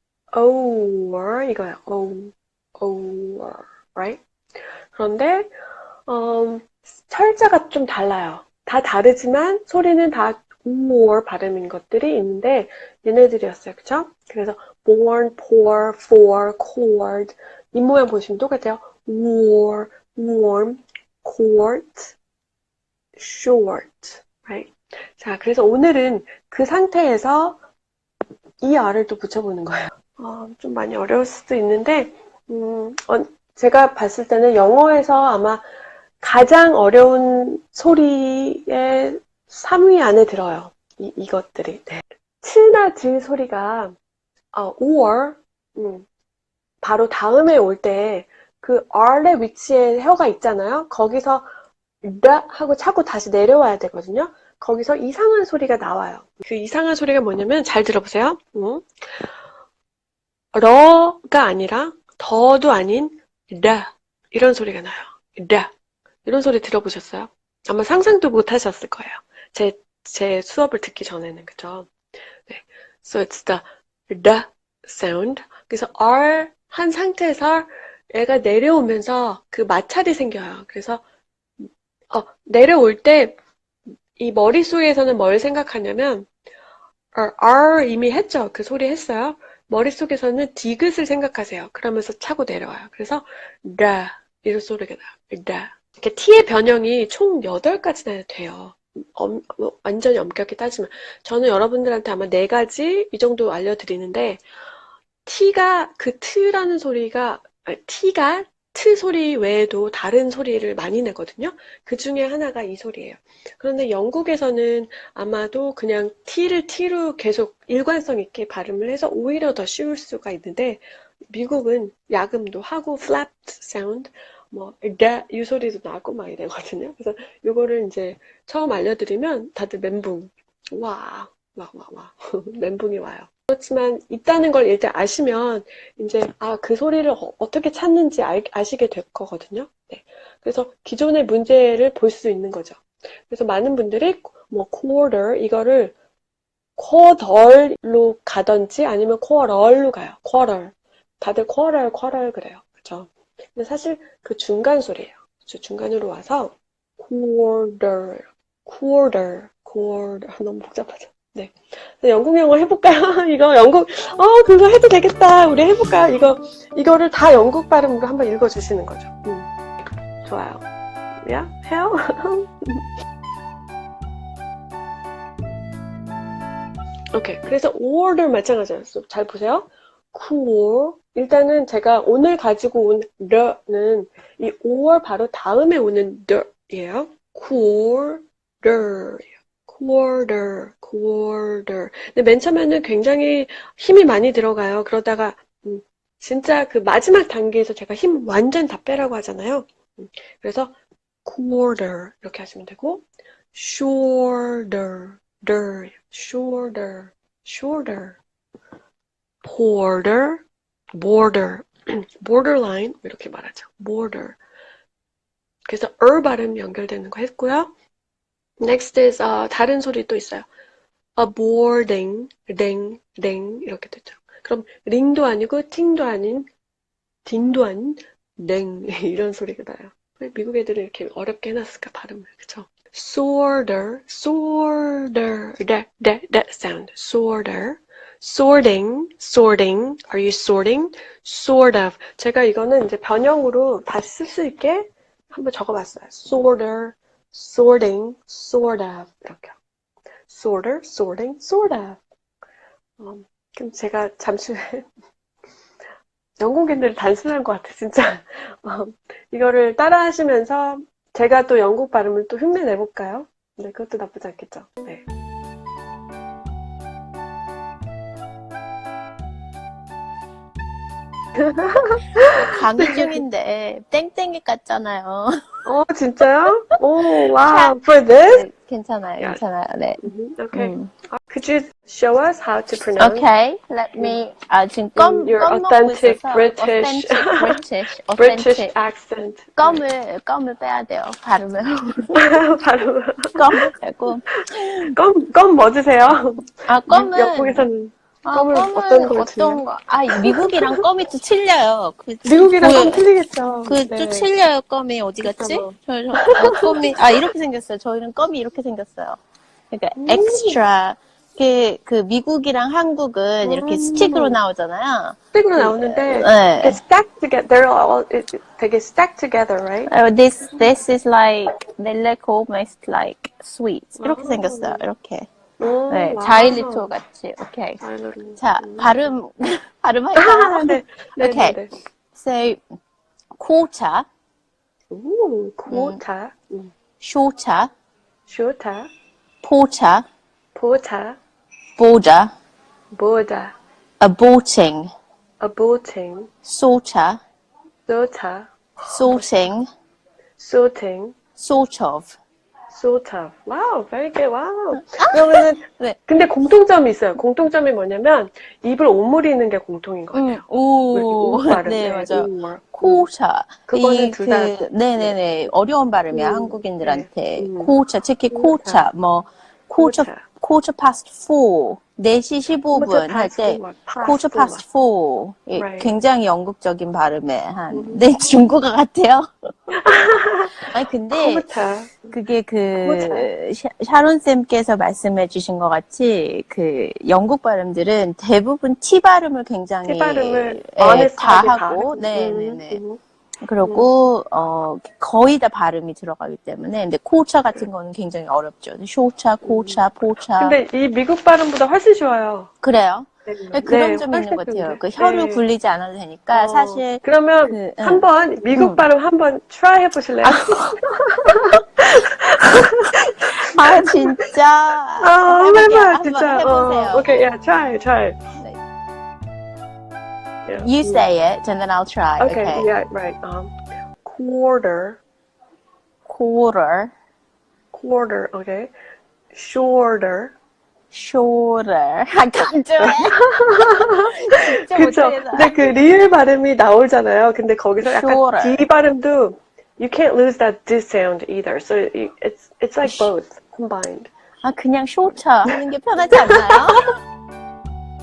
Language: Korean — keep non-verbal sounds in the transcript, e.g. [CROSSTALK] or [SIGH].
5월 이거예요. 5, 5월, right? 그런데 음, 철자가 좀 달라요. 다 다르지만 소리는 다 5월 발음인 것들이 있는데 얘네들이었어요. 그쵸? 그래서 born, pour, for, cord 이 모양 보시면 똑같아요. war, warm, court, short, right? 자, 그래서 오늘은 그 상태에서 이 R을 또 붙여보는 거예요. 어, 좀 많이 어려울 수도 있는데, 음, 어, 제가 봤을 때는 영어에서 아마 가장 어려운 소리의 3위 안에 들어요. 이, 이것들이. 네. 츠나 즈 소리가, 어, or, 음, 바로 다음에 올 때, 그 R의 위치에 혀가 있잖아요. 거기서 라 하고 차고 다시 내려와야 되거든요. 거기서 이상한 소리가 나와요. 그 이상한 소리가 뭐냐면 잘 들어보세요. 음. 러가 아니라 더도 아닌 라 이런 소리가 나요. 라 이런 소리 들어보셨어요? 아마 상상도 못 하셨을 거예요. 제, 제 수업을 듣기 전에는 그죠? 네. So it's the 라 sound. 그래서 R 한 상태에서 얘가 내려오면서 그 마찰이 생겨요. 그래서 어, 내려올 때 이 머릿속에서는 뭘 생각하냐면 어, R 이미 했죠. 그 소리 했어요. 머릿속에서는 디귿을 생각하세요. 그러면서 차고 내려와요. 그래서 라 이런 소리가 나요. 라 이렇게 T의 변형이 총 8가지나 돼요. 엄- 뭐, 완전히 엄격히 따지면 저는 여러분들한테 아마 네 가지 이 정도 알려드리는데 T가 그 트라는 소리가 T가 트 소리 외에도 다른 소리를 많이 내거든요. 그 중에 하나가 이 소리예요. 그런데 영국에서는 아마도 그냥 T를 T로 계속 일관성 있게 발음을 해서 오히려 더 쉬울 수가 있는데 미국은 야금도 하고 flat sound 뭐 다, 이 소리도 나고 막 이래거든요. 그래서 이거를 이제 처음 알려드리면 다들 멘붕 와, 와, 와, 와. 멘붕이 와요. 그렇지만 있다는 걸 일단 아시면 이제 아, 그 소리를 어, 떻게 찾는지 알- 아시게 될 거거든요. 네. 그래서 기존의 문제를 볼 수 있는 거죠. 그래서 많은 분들이 뭐 quarter 이거를 quarter로 가든지 아니면 quarter로 가요. quarter. 다들 quarter, quarter 그래요. 그죠? 근데 사실 그 중간 소리예요. 그죠? 중간으로 와서 quarter, quarter, quarter 너무 복잡하죠. 네. 영국 영어 해볼까요? [LAUGHS] 이거 영국 어 그거 해도 되겠다. 우리 해볼까요? 이거 이거를 다 영국 발음으로 한번 읽어주시는 거죠. 음. 좋아요. 야 해요? [LAUGHS] 오케이. 그래서 5월을 마찬가지예요. 잘 보세요. cool. 일단은 제가 오늘 가지고 온 the는 이 5월 바로 다음에 오는 the예요. quarter. Quarter, quarter. 근데 맨 처음에는 굉장히 힘이 많이 들어가요. 그러다가 음, 진짜 그 마지막 단계에서 제가 힘 완전 다 빼라고 하잖아요. 음, 그래서 quarter 이렇게 하시면 되고 shorter, der, shorter, shorter, border, border, [CLEARS THROAT] borderline 이렇게 말하죠. border. 그래서 er 발음 연결되는 거 했고요. Next is 어, 다른 소리 또 있어요. a boarding, ring, ring 이렇게 되죠. 그럼 링도 아니고 팅도 아닌 딩도 아닌 랭 이런 소리가 나요. 왜 미국 애들은 이렇게 어렵게 해놨을까 발음을 그쵸? sorter, sorter, that that that sound, sorter, sorting, sorting. Are you sorting? Sort of. 제가 이거는 이제 변형으로 다시 쓸수 있게 한번 적어봤어요. sorter, sorting, sort of 이렇게. sorter, sorting, sort of. 음, 그럼 제가 잠시 [LAUGHS] 후에 영국인들 단순한 것 같아, 진짜. 어, [LAUGHS] 이거를 따라 하시면서 제가 또 영국 발음을 또 흉내 내볼까요? 네, 그것도 나쁘지 않겠죠. 네. 강의 중인데 땡땡이 같잖아요. 어, 진짜요? 오, wow. For this? 네, 괜찮아요, 야. 괜찮아요. 네. Mhm, Okay. 음. Could you show us how to pronounce? Okay, let me. 아 지금 껌, your 껌 먹고 authentic 있어서 British- authentic, British, British authentic. accent. 껌을 껌을 빼야 돼요. 발음을 바로 껌을 빼고. 껌, 껌 뭐 드세요? 아 껌은 영국에서는 아, 껌을 어떤 걸 어떤 거? 아 미국이랑 껌이 또 틀려요. 그, [LAUGHS] 미국이랑 그- 껌 틀리겠죠. 그또 네. 틀려요 껌이 어디 갔지? 잠깐만. 저, 저, 어, 껌이 아 이렇게 생겼어요. 저희는 껌이 이렇게 생겼어요. 그러니까 음. 엑스트라 그, 그 미국이랑 한국은 이렇게 음. 스틱으로 나오잖아요. 스틱으로 나오는데 네. stack together. They're all it- 되게 stack together, right? Uh, this this is like they look almost like sweets 이렇게 아. 생겼어요. 이렇게 오, 네. 자일리토 같이 오케이. 자 음. 발음 아, 발음할까요? 네. 네, Okay. 네, 네. So quarter, 오, 고타, 음. shorter, 쇼타, porter, 보타, border, 보다, aborting, aborting, sorter, 소타, sorting, sorting, sort of. Sort of. 와우, very good. 와우. 그러면은 [LAUGHS] 네. 근데 공통점이 있어요. 공통점이 뭐냐면 입을 오므리는 게 공통인 것 같아요. 음, 오, [LAUGHS] 음, 발음. 네 맞아요. 오므. 코차. 그거는 이둘 다. 그, 네네네. 어려운 발음이야, 음, 한국인들한테. 네. 음. 코차, 특히 코차, 뭐, 코차, 코차 past 4, 4시 15분 할 때, 코차 past 4. 이 Right. 굉장히 영국적인 발음에 한, 음. 네, 중국어 같아요. [LAUGHS] 아니, 근데. 그게 그, 코차. 샤- 샤론 쌤께서 말씀해 주신 것 같이, 그, 영국 발음들은 대부분 T 발음을 굉장히, T 발음을 예, 다다 하고, 하고. 네네네. 음, 음. 그리고 어 거의 다 발음이 들어가기 때문에 근데 코차 같은 거는 굉장히 어렵죠. 쇼차, 코차, 포차. 근데 이 미국 발음보다 훨씬 쉬워요. 그래요. 네, 그런 네, 점이 있는 것 같아요. 그 혀를 네. 굴리지 않아도 되니까 어, 사실 그러면 그, 응. 한번 미국 응. 발음 한번 try 해보실래요? 아 [LAUGHS] 진짜 아, 한번 해볼게요. 진짜. 해보세요. 어, 오케이, yeah, try, try. 네. Yeah. You say it, and then I'll try. Okay. okay. Yeah. Right. Um, quarter. Quarter. Quarter. Okay. Shorter. Shorter. [LAUGHS] I can't do it. [LAUGHS] 그쵸. 근데 그 리을 발음이 나오잖아요. 근데 거기서 약간 shorter. D 발음도 you can't lose that D sound either. So it's it's like both combined. 아 그냥 shorter 하는 게 편하지 않나요? [LAUGHS]